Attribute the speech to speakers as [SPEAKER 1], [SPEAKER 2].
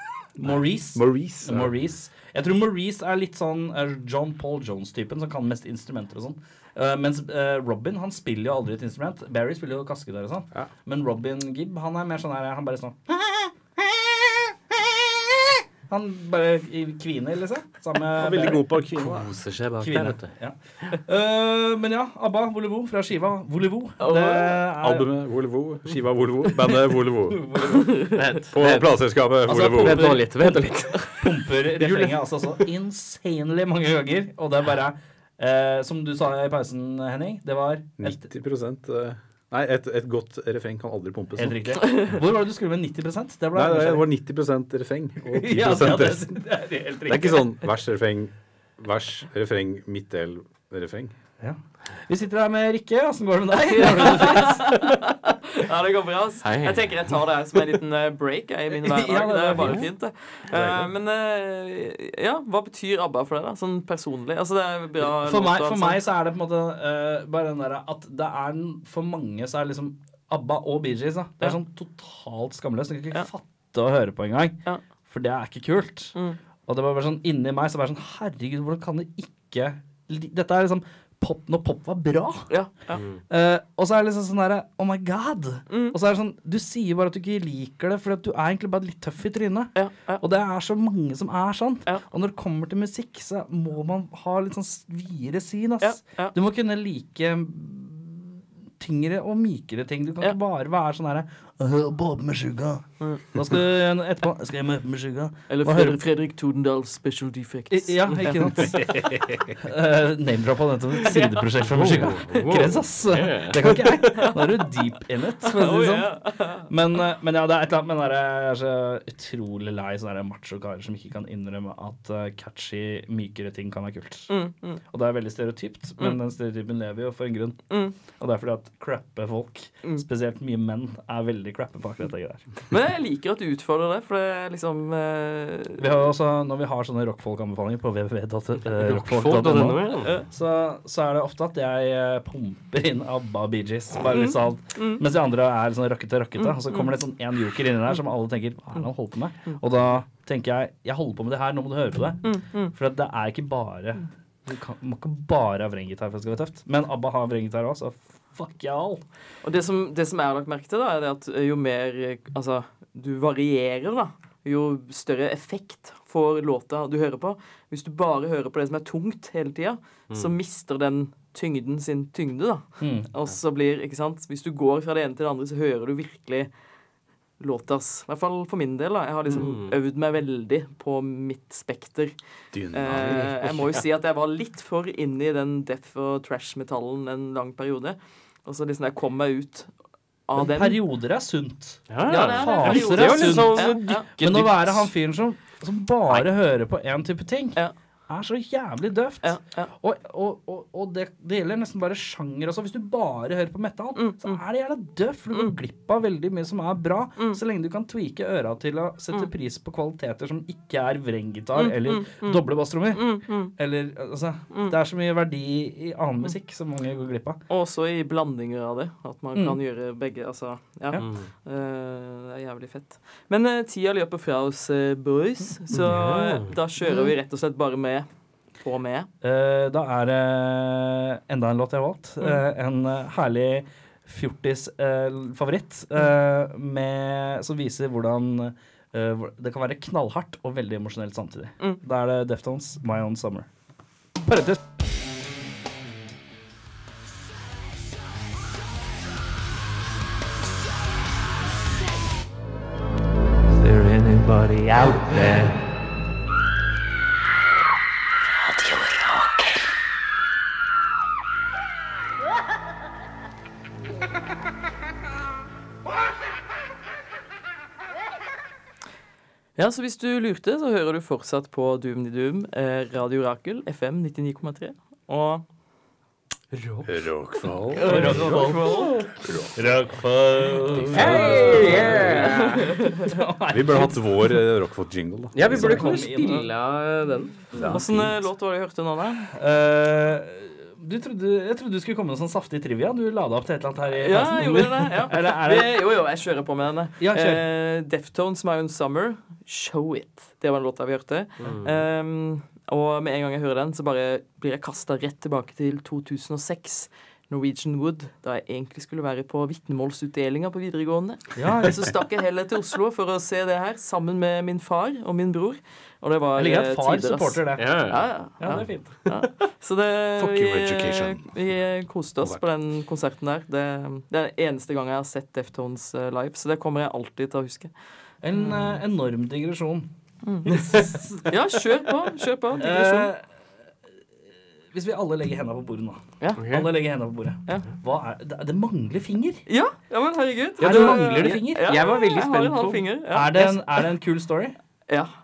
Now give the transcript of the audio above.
[SPEAKER 1] Maurice.
[SPEAKER 2] Maurice. ja.
[SPEAKER 1] Maurice. Jeg tror Maurice er litt sånn eh, John Paul Jones-typen, som kan mest instrumenter og sånn. Eh, mens eh, Robin han spiller jo aldri et instrument. Barry spiller jo kaske der og sånn.
[SPEAKER 2] Ja.
[SPEAKER 1] Men Robin Gibb han er mer sånn her Han bare sånn Han bare kviner, liksom. Sammen
[SPEAKER 2] Han er
[SPEAKER 1] med
[SPEAKER 2] Veldig
[SPEAKER 1] Barry.
[SPEAKER 2] god på kino.
[SPEAKER 3] Koser seg bak
[SPEAKER 1] Kvine. Ja. Eh, men ja, ABBA, Volevo fra skiva Volevo.
[SPEAKER 4] Og-
[SPEAKER 1] Det er-
[SPEAKER 2] Albumet Volevo, skiva Volevo, bandet Volevo.
[SPEAKER 3] Vent,
[SPEAKER 2] På plateselskapet
[SPEAKER 1] Altså,
[SPEAKER 2] Volevo.
[SPEAKER 3] vent nå litt. Vent nå litt.
[SPEAKER 1] pumper refrenget altså så insanely mange ganger. Og det er bare eh, Som du sa i pausen, Henning, det var et,
[SPEAKER 2] 90 eh, Nei, et, et godt refreng kan aldri pumpes.
[SPEAKER 1] Helt
[SPEAKER 2] nå.
[SPEAKER 1] riktig. Hvor var det du skulle med 90 Det ble
[SPEAKER 2] Nei, det var 90 refreng og 10
[SPEAKER 1] ja, det, det,
[SPEAKER 2] resten.
[SPEAKER 1] det er helt
[SPEAKER 2] Det er
[SPEAKER 1] riktig.
[SPEAKER 2] ikke sånn vers, refreng, vers, refreng, midtdel, refreng.
[SPEAKER 1] Vi sitter her med Rikke. Åssen går det med deg? Har du det fint?
[SPEAKER 4] Ja, det går bra. ass.
[SPEAKER 3] Hei.
[SPEAKER 4] Jeg tenker jeg tar det her som en liten eh, break jeg, i min hverdag.
[SPEAKER 1] Ja, det er
[SPEAKER 4] det er bare
[SPEAKER 1] fint.
[SPEAKER 4] fint, det. Eh, men eh, ja, hva betyr ABBA for deg, da? Sånn personlig? Altså, det er bra
[SPEAKER 1] For meg,
[SPEAKER 4] låter,
[SPEAKER 1] for
[SPEAKER 4] altså.
[SPEAKER 1] meg så er det på en måte eh, bare den derre at det er en- For mange så er liksom ABBA og Bee Gees da. Det er
[SPEAKER 4] Ja.
[SPEAKER 1] sånn totalt skamløst. Jeg kan
[SPEAKER 4] Ja.
[SPEAKER 1] ikke fatte og høre på engang.
[SPEAKER 4] Ja.
[SPEAKER 1] For det er ikke kult.
[SPEAKER 4] Mm.
[SPEAKER 1] Og det var bare sånn inni meg så var det sånn Herregud, hvordan kan du ikke li- Dette er liksom pop når pop var bra.
[SPEAKER 4] Ja, Mm. ja.
[SPEAKER 1] Eh, og så er det liksom sånn derre Oh my god.
[SPEAKER 4] Mm.
[SPEAKER 1] Og så er det sånn Du sier bare at du ikke liker det fordi at du er egentlig bare litt tøff i trynet.
[SPEAKER 4] Ja, ja.
[SPEAKER 1] Og det er så mange som er sånn.
[SPEAKER 4] Ja.
[SPEAKER 1] Og når det kommer til musikk, så må man ha litt sånn videre syn, ass.
[SPEAKER 4] Ja, ja.
[SPEAKER 1] Du må kunne like mm, tyngre og mykere ting. Du kan
[SPEAKER 4] Ja. Mm.
[SPEAKER 1] ikke bare være sånn herre Bob med suga. Da skal du etterpå Skal jeg møte med suga?
[SPEAKER 4] Eller
[SPEAKER 1] Hva hører-
[SPEAKER 4] Fredrik, Fredrik Todendal Special Defects.
[SPEAKER 1] I- Ja, ikke sant? uh, Name-droppa nettopp et sideprosjekt fra Musikka. Kreds, ass. Det kan ikke jeg. Da er du deep in it, for å si det sånn. Men, eh, men ja, det er et eller annet med den der, Jeg er så utrolig lei sånne der macho-karer som ikke kan innrømme at eh, catchy, mykere ting kan være kult.
[SPEAKER 4] Mm.
[SPEAKER 1] Og det er veldig stereotypt, men den stereotypen lever jo for en grunn. Og det er fordi at crappe folk, spesielt mye menn, er veldig crappe på akkurat det der.
[SPEAKER 4] Men jeg liker at du utfordrer det, for det er liksom eh,
[SPEAKER 1] Vi har jo også, når vi har sånne rockfolk-anbefalinger på eh, www.rockfolk.no
[SPEAKER 3] Folk.no, ja.
[SPEAKER 1] så, så er det ofte at jeg eh, pumper inn ABBA og Bee Gees. Bare
[SPEAKER 4] Mm.
[SPEAKER 1] litt sånn, Mens de andre er litt sånn rakkete, rakkete. Og så kommer det sånn en joker inni der som alle tenker Hva er det han holder på
[SPEAKER 4] Mm.
[SPEAKER 1] med? Og da tenker jeg jeg holder på med det her, nå må du høre på det.
[SPEAKER 4] mm.
[SPEAKER 1] For at det er ikke bare Du kan, må ikke bare ha vrengitar for at det skal være tøft. Men ABBA har vrengitar òg, så fuck y'all.
[SPEAKER 4] Og det som, det som jeg har lagt merke til, da, er det at jo mer eh, Altså, du varierer, da. Jo større effekt får låta du hører på. Hvis du bare hører på det som er tungt hele tida, så mister den tyngden sin tyngde, da.
[SPEAKER 1] Mm.
[SPEAKER 4] Og så blir, ikke sant Hvis du går fra det ene til det andre, så hører du virkelig låtas. I hvert fall for min del. da Jeg har liksom øvd meg veldig på mitt spekter. Eh, jeg må jo si at jeg var litt for inne i den death og trash-metallen en lang periode. Og så liksom jeg kom meg ut av den.
[SPEAKER 1] Perioder er sunt.
[SPEAKER 4] Ja, det
[SPEAKER 3] ja.
[SPEAKER 4] er
[SPEAKER 1] Faser
[SPEAKER 4] perioder.
[SPEAKER 1] er
[SPEAKER 4] Det er jo
[SPEAKER 1] sunt.
[SPEAKER 4] liksom-
[SPEAKER 3] Ja,
[SPEAKER 4] ja, ja.
[SPEAKER 1] Men å være han fyren som, som bare hører på én type ting,
[SPEAKER 4] Ja.
[SPEAKER 1] er så jævlig døvt.
[SPEAKER 4] Ja, ja.
[SPEAKER 1] Og, og, og, og det, det gjelder nesten bare sjanger også. Hvis du bare hører på metal, så er det jævla døvt. For du går glipp av veldig mye som er bra, så lenge du kan tweake øra til å sette pris på kvaliteter som ikke er vrenggitar eller doble basstrommer. Eller altså Det er så mye verdi i annen musikk som mange går glipp av.
[SPEAKER 4] Og også i blandinger av det. At man kan gjøre begge. Altså, Mm. ja.
[SPEAKER 1] Ja.
[SPEAKER 3] Mm.
[SPEAKER 4] Eh, det er jævlig fett. Men eh, tida løper fra oss, eh, boys. Så eh, da kjører vi rett og slett bare med på med.
[SPEAKER 1] Eh, da er det enda en låt jeg har valgt.
[SPEAKER 4] Mm.
[SPEAKER 1] Eh, en eh, herlig eh, fjortis-favoritt
[SPEAKER 4] Mm.
[SPEAKER 1] eh, som viser hvordan eh, hvor- det kan være knallhardt og veldig emosjonelt samtidig.
[SPEAKER 4] Mm.
[SPEAKER 1] Da er det Deftones, 'My Own Summer'. Parentis.
[SPEAKER 5] Is there anybody out there?
[SPEAKER 4] Ja, så hvis du lurte, så hører du fortsatt på Doom Doom, eh, Radio Rakel, FM 99,3. Og
[SPEAKER 2] Rockfall.
[SPEAKER 3] Hey, yeah!
[SPEAKER 2] Vi burde hatt vår eh, Rockfall-jingle. da.
[SPEAKER 3] Ja, vi burde
[SPEAKER 1] Kom
[SPEAKER 3] kunne
[SPEAKER 1] inn, da.
[SPEAKER 3] spille av den.
[SPEAKER 4] Åssen låt var det du hørte nå, da?
[SPEAKER 1] Eh, du trodde, jeg trodde du skulle komme med sånn saftig trivia. Du lada opp til et eller annet her i
[SPEAKER 4] Ja,
[SPEAKER 1] pausen.
[SPEAKER 4] jeg gjorde det. Ja.
[SPEAKER 1] Eller er det
[SPEAKER 4] Det, jo, jo, jeg kjører på med denne.
[SPEAKER 1] Ja, kjør.
[SPEAKER 4] Eh, Deftones, My Own Summer, Show It. Det var en låt vi hørte.
[SPEAKER 3] Mm.
[SPEAKER 1] Mm.
[SPEAKER 4] Um, og med en gang jeg hører den, så bare blir jeg kasta rett tilbake til 2006. Norwegian Wood, da jeg egentlig skulle være på vitnemålsutdelinga på videregående.
[SPEAKER 1] ja,
[SPEAKER 4] Men så stakk jeg heller til Oslo for å se det her, sammen med min far og min bror. Og det var
[SPEAKER 1] Jeg liker
[SPEAKER 4] eh,
[SPEAKER 1] at far
[SPEAKER 4] tider, ass.
[SPEAKER 1] supporter det.
[SPEAKER 3] Ja,
[SPEAKER 4] Ja, ja,
[SPEAKER 1] Ja,
[SPEAKER 4] ja.
[SPEAKER 1] det er fint.
[SPEAKER 4] Så det,
[SPEAKER 2] Fuck
[SPEAKER 4] vi,
[SPEAKER 2] your education.
[SPEAKER 4] vi eh, koste oss på den konserten der. Det, det er den eneste gang jeg har sett Deftones eh, live, så det kommer jeg alltid til å huske.
[SPEAKER 1] En eh, enorm digresjon. Mm.
[SPEAKER 4] Ja, kjør på. kjør på, digresjon.
[SPEAKER 1] Eh, hvis vi alle legger hendene på bordet nå
[SPEAKER 3] Ok.
[SPEAKER 1] Alle legger hendene på bordet.
[SPEAKER 4] Ja.
[SPEAKER 1] Hva er, det, det mangler finger.
[SPEAKER 4] Ja, ja, men herregud.
[SPEAKER 1] Ja,
[SPEAKER 4] Er
[SPEAKER 1] du mangler det finger.
[SPEAKER 4] Ja,
[SPEAKER 3] Jeg var veldig
[SPEAKER 4] jeg har
[SPEAKER 3] spent
[SPEAKER 4] en halv
[SPEAKER 3] på
[SPEAKER 4] finger. Ja.
[SPEAKER 1] Er, det en, er det en kul story?
[SPEAKER 4] ja.